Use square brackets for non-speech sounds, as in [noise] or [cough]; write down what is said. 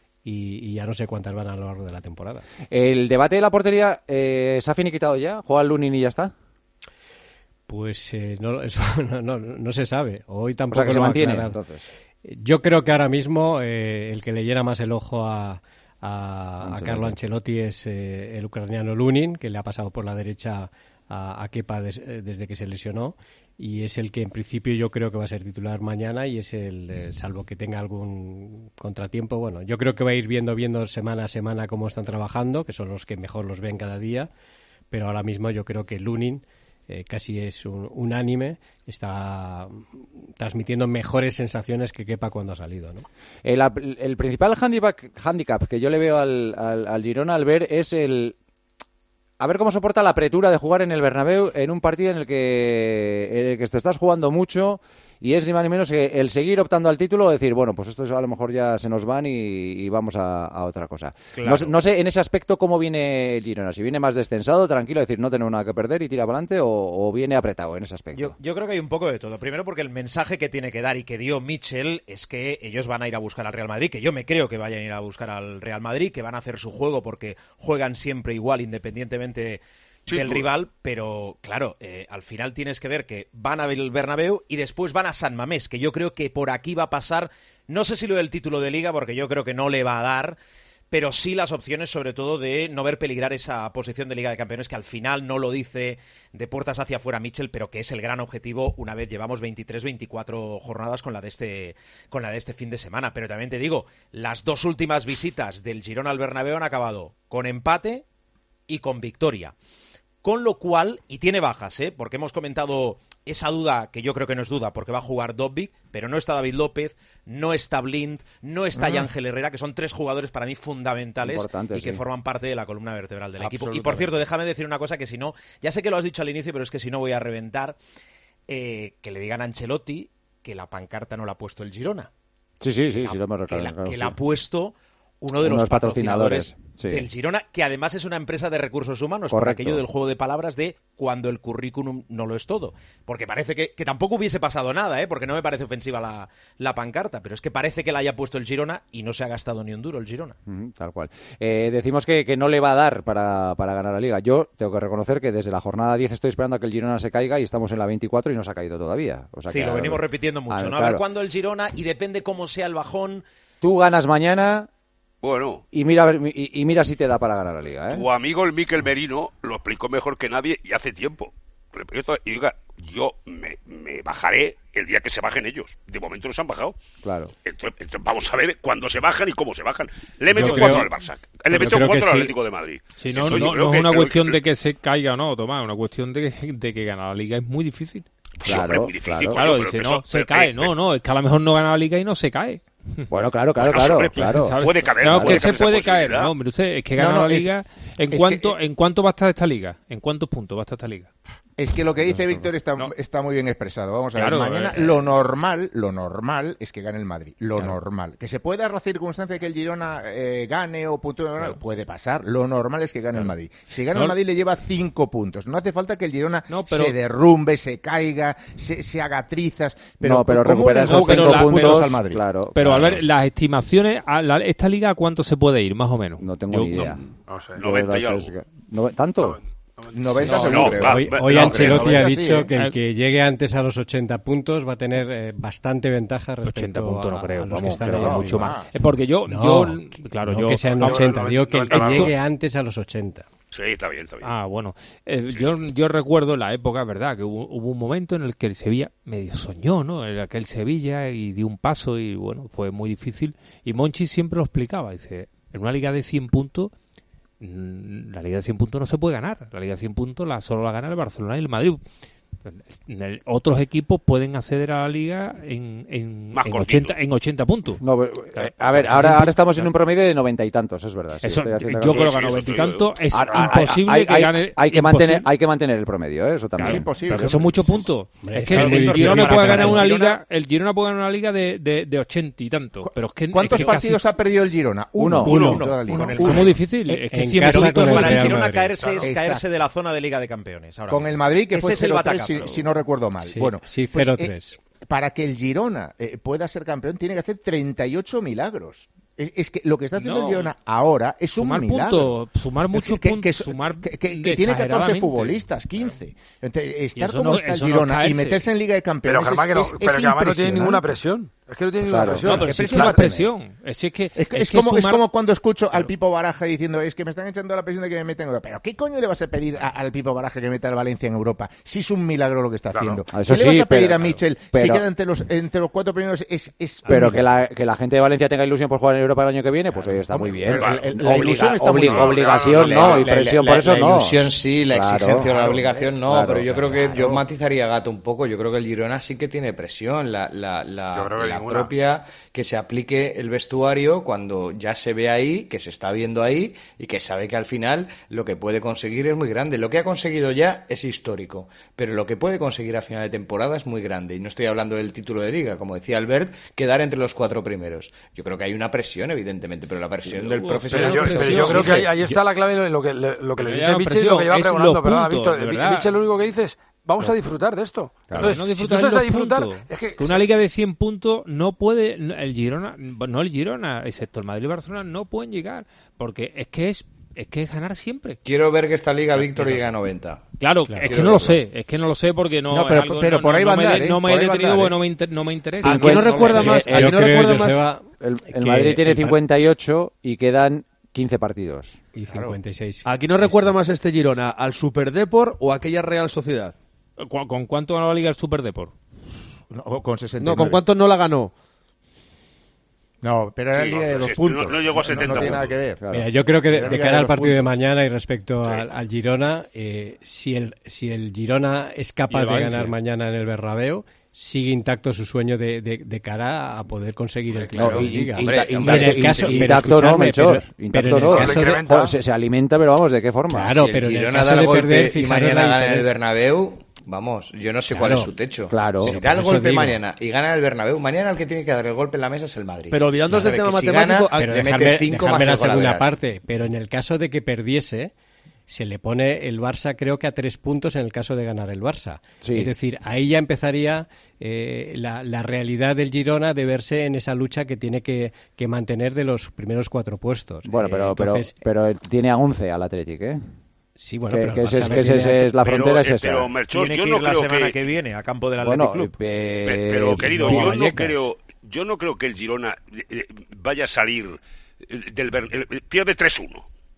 y, y ya no sé cuántas van a lo largo de la temporada. El debate de la portería eh, se ha finiquitado ya. Juega Lunin y ya está. Pues eh, no, [laughs] eso no, no- no se sabe. Hoy tampoco sea, que se lo ha mantiene, aclarado. entonces. Yo creo que ahora mismo eh, el que le llena más el ojo a, a- a Ancelotti. Carlo Ancelotti es eh, el ucraniano Lunin, que le ha pasado por la derecha a, a Kepa des- eh, desde que se lesionó. Y es el que en principio yo creo que va a ser titular mañana y es el, eh, salvo que tenga algún contratiempo, bueno, yo creo que va a ir viendo, viendo semana a semana cómo están trabajando, que son los que mejor los ven cada día pero ahora mismo yo creo que Lunin eh, casi es un- unánime, está transmitiendo mejores sensaciones que Kepa cuando ha salido, ¿no? El, ap- el principal handicap, handicap que yo le veo al, al- al Girona al ver es el... A ver cómo soporta la apretura de jugar en el Bernabéu en un partido en el que, en el que te estás jugando mucho y es ni más ni menos que el seguir optando al título o decir, bueno, pues estos a lo mejor ya se nos van y, y vamos a, a otra cosa. Claro. No, sé- no sé en ese aspecto cómo viene el Girona. Si viene más descensado, tranquilo, decir, no tenemos nada que perder y tira para adelante o, o viene apretado en ese aspecto. Yo, yo creo que hay un poco de todo. Primero porque el mensaje que tiene que dar y que dio Mitchell es que ellos van a ir a buscar al Real Madrid, que yo me creo que vayan a ir a buscar al Real Madrid, que van a hacer su juego porque juegan siempre igual independientemente Sin del duda. rival, pero claro, eh, al final tienes que ver que van a ver el Bernabéu y después van a San Mamés, que yo creo que por aquí va a pasar, no sé si lo del título de liga, porque yo creo que no le va a dar, pero sí las opciones sobre todo de no ver peligrar esa posición de Liga de Campeones que al final no lo dice de puertas hacia afuera Mitchell, pero que es el gran objetivo una vez llevamos 23 24 jornadas con la de este con la de este fin de semana, pero también te digo, las dos últimas visitas del Girona al Bernabéu han acabado con empate y con victoria. Con lo cual, y tiene bajas, ¿eh? porque hemos comentado esa duda, que yo creo que no es duda, porque va a jugar Dobbik, pero no está David López, no está Blind, no está Mm. Ángel Herrera, que son tres jugadores para mí fundamentales Importante, y que sí. forman parte de la columna vertebral del equipo. Y por Absolutamente. cierto, déjame decir una cosa que si no, ya sé que lo has dicho al inicio, pero es que si no voy a reventar, eh, que le digan a Ancelotti que la pancarta no la ha puesto el Girona Sí, sí, sí, sí, lo hemos que, recalcado, la, claro, que sí. la ha puesto uno de Uno de los los patrocinadores, patrocinadores, sí. del Girona, que además es una empresa de recursos humanos, por Correcto. aquello del juego de palabras de cuando el currículum no lo es todo. Porque parece que, que tampoco hubiese pasado nada, ¿eh? porque no me parece ofensiva la, la pancarta, pero es que parece que la haya puesto el Girona y no se ha gastado ni un duro el Girona. Ujú, Tal cual. Eh, decimos que, que no le va a dar para, para ganar la liga. Yo tengo que reconocer que desde la jornada 10 estoy esperando a que el Girona se caiga y estamos en la 24 y no se ha caído todavía. O sea sí, que- lo venimos repitiendo mucho, Ah, ¿no? A ver claro. cuándo el Girona y depende cómo sea el bajón. Tú ganas mañana Bueno, y mira, a ver- y, y mira si te da para ganar la liga. ¿eh? Tu amigo el Miquel Merino lo explicó mejor que nadie y hace tiempo. Esto- Y diga, yo me, me bajaré el día que se bajen ellos. De momento no se han bajado. Claro. Entonces, entonces vamos a ver cuándo se bajan y cómo se bajan. Le Yo metió creo- cuatro al Barça. Le yo metió creo que cuatro al sí. Atlético de Madrid. Sí, no, Entonces, yo no, creo no que- es una creo que- cuestión de que se caiga o no, Tomás, es una cuestión de que, de que ganar la liga es muy difícil. Sí, hombre, Claro, muy difícil, claro. coño, pero dice, que no, eso- se pero- cae, eh, no, no, es que a lo mejor no gana la liga y no se cae. Bueno, claro, claro, Bueno, claro, hombre, claro. pues, ¿Sabes? puede caber, No, puede que se caber esa puede caer, posibilidad. no, hombre, usted, es que No, gana no, la es- liga. ¿En, es que- cuánto, ¿En cuánto va a estar esta liga? ¿En cuántos puntos va a estar esta liga? Es que lo que dice Víctor está, está muy bien expresado. Vamos a Claro, ver, mañana eh. lo normal, lo normal es que gane el Madrid. Lo normal. Que se puede dar la circunstancia de que el Girona eh, gane o puntúe, puede pasar. Lo normal es que gane el Madrid. Si gana el No. Madrid le lleva cinco puntos. No hace falta que el Girona pero- se derrumbe, se caiga, se, se haga trizas. Pero, No, pero ¿cómo recuperar le esos juegas cinco los puntos, al Madrid? claro. Pero a ver, las estimaciones, a la- ¿esta liga a cuánto se puede ir, más o menos? No tengo ni idea. No sé. Yo 90 y de las tres que- ¿No- ¿Tanto? 90 seguro, creo. Ah, hoy hoy No, Ancelotti creo. ha 90 sí, dicho ¿eh? que el que llegue antes a los 80 puntos va a tener eh, bastante ventaja respecto 80 puntos a, no creo, a los que vamos, están creo ahí que arriba. mucho más. Es porque yo- No, yo- claro, no yo- que sean no, 80, no, digo que el que 90, no. llegue antes a los 80. Sí, está bien, está bien. Ah, bueno. Eh, yo, yo recuerdo la época, ¿verdad? Que hubo, hubo un momento en el que el Sevilla medio soñó, ¿no? En aquel Sevilla y dio un paso y, bueno, fue muy difícil. Y Monchi siempre lo explicaba. Dice, en una liga de 100 puntos, mm, la liga de 100 puntos no se puede ganar. La liga de 100 puntos la, solo la gana el Barcelona y el Madrid. En el- otros equipos pueden acceder a la liga en, en, Más en cortito. 80, en 80 puntos. No, pero, eh, a ver, ahora, ahora estamos en un promedio de noventa y tantos, es verdad. sí, Eso, estoy haciendo yo creo cálculos. que a noventa y tanto es Ahora, ahora, imposible ah, hay- que hay- gane. Hay que imposible. mantener, hay que mantener el promedio, ¿eh? eso también. Claro, Pero que son muchos puntos. Hombre, es que es el muy difícil Girona para puede ganar ganar el una Girona. liga, el Girona puede ganar una liga de, de, de 80 y tanto. Pero es que, ¿Cuántos es que partidos casi- ha perdido el Girona? Uno. Uno. en toda la liga. Uno. Es muy difícil. En- Es que en siempre casa son con el todos Real Para el Madrid. Girona caerse es Exacto. caerse de la zona de Liga de Campeones. ahora con mismo. el Madrid, que Ese fue es el 0-3, batacazo. si, si no recuerdo mal. Sí, bueno, sí, pues, 0-3. eh, para que el Girona eh, pueda ser campeón, tiene que hacer 38 milagros. Es, es que lo que está haciendo No. el Girona ahora es Sumar un milagro. puntos, sumar Es muchos que- que- puntos, que- sumar que- que- que tiene 14 exageradamente. futbolistas, 15. Entonces, estar eso como no- está el eso no Girona caerse. y meterse en Liga de Campeones Pero, Germán, es, que no- es- pero es que además no tiene ninguna impresionante. presión. Es que no tiene Claro. ninguna presión. No, pero Es sí que que va a tener. Es que, Es, que- es como, es como cuando escucho al Pipo Baraja diciendo es que me están echando la presión de que me meta en Europa. Pero ¿qué coño le vas a pedir a- al Pipo Baraja que meta al Valencia en Europa? Si es un milagro lo que está haciendo. Ah, eso ¿Qué sí, le vas a pedir pero- a Mitchell si pero- queda entre los, entre los cuatro primeros? Es, es Pero un que la, que la gente de Valencia tenga ilusión por jugar en Europa el año que viene, pues oye, está muy bien. pero El- el- la obliga- ilusión está muy obli- bien. obligación La- no, y la- presión la- por eso la no. ilusión sí, la Claro. exigencia o la Claro, obligación no, claro, pero yo creo que yo matizaría a Gato un poco. Yo creo que el Girona sí que tiene presión, la, la, la- Yo creo que la ninguna. propia que se aplique el vestuario cuando ya se ve ahí, que se está viendo ahí y que sabe que al final lo que puede conseguir es muy grande. Lo que ha conseguido ya es histórico, pero lo que puede conseguir a final de temporada es muy grande. Y no estoy hablando del título de liga, como decía Albert, quedar entre los cuatro primeros. Yo creo que hay una presión, evidentemente, pero la presión del Pero profesional. yo- que uh, pero se yo creo que ahí, exige. ahí está la clave en lo que le, lo que le Pero dice ya, Mitchell y lo que lleva presión, es preguntando. los Perdona, puntos, Víctor. de verdad. Mitchell lo único que dice es, vamos a Claro. disfrutar de esto. Claro, Entonces, no si disfrutar tú sabes los a disfrutar, puntos. es que... que una liga de 100 puntos no puede el Girona no el Girona excepto el Madrid y Barcelona no pueden llegar porque es que es es que es ganar siempre Quiero ver que esta liga, Claro, Víctor, eso llega a sí. 90. Claro, es que no lo sé, es que no lo sé porque no. No, es pero- algo- pero no- por no- ahí no va a me andar, de- ¿eh? no me Por he ahí va a detenido andar, porque ¿eh? no me, inter- no me interesa. Ah, Pues, ¿A quién no recuerda más- eh, a quién no recuerda más- el, El Madrid tiene 58 y quedan 15 partidos. Y 56. Aquí no recuerda más este Girona, al Super Depor o a aquella Real Sociedad. ¿Con, con cuánto ganó la Liga el Super Deport? No, con 69. No, ¿con cuánto no la ganó? No, pero era Sí, liga no, de sí, dos no- puntos. no llegó a No, 70 tiene nada que puntos. ver. claro. Mira, yo creo que de, Era de liga cara de al dos partido de puntos. mañana y respecto al, al Girona, eh, si, el, si el Girona es Y capaz el de Valencia. ganar mañana en el Berrabeo, sigue intacto su sueño de, de- de cara a poder conseguir el No, claro. y- y- Hombre, y- hombre, en el y- caso- y- pero Intacto no, escuchadme, Melchor. pero- pero en Intacto el no. caso de- Joder, Se se alimenta, pero vamos, ¿de qué forma? Claro, si pero el en el Girona caso da el de golpe perder, y fijaros mañana la gana el diferencia. Bernabéu, vamos, yo no sé cuál Claro, es su techo. claro. Si Por da el eso golpe digo. mañana y gana el Bernabéu, mañana el que tiene que dar el golpe en la mesa es el Madrid. Pero olvidándonos Sabe del que tema si matemático, ah, gana, pero le dejarme, mete 5 dejarme más el la gol a segunda Veras. parte. Pero en el caso de que perdiese, se le pone el Barça, creo que a tres puntos en el caso de ganar el Barça. Sí. Es decir, ahí ya empezaría eh, la, la realidad del Girona de verse en esa lucha que tiene que, que mantener de los primeros cuatro puestos. Bueno, Eh, pero, pero, entonces, pero tiene a 11 al Athletic, ¿eh? Sí, bueno, que, pero que el ese- Barça no que ese- tiene- es- la Pero, frontera eh, es esa. pero, Melchor, Tiene yo que no ir la creo semana que... que viene al campo del Bueno, Athletic Club. pe- Eh, pero, querido, no, yo no Vallecas. creo, yo no creo que el Girona eh, eh, vaya a salir eh, del Ber- eh, eh, pierde 3-1.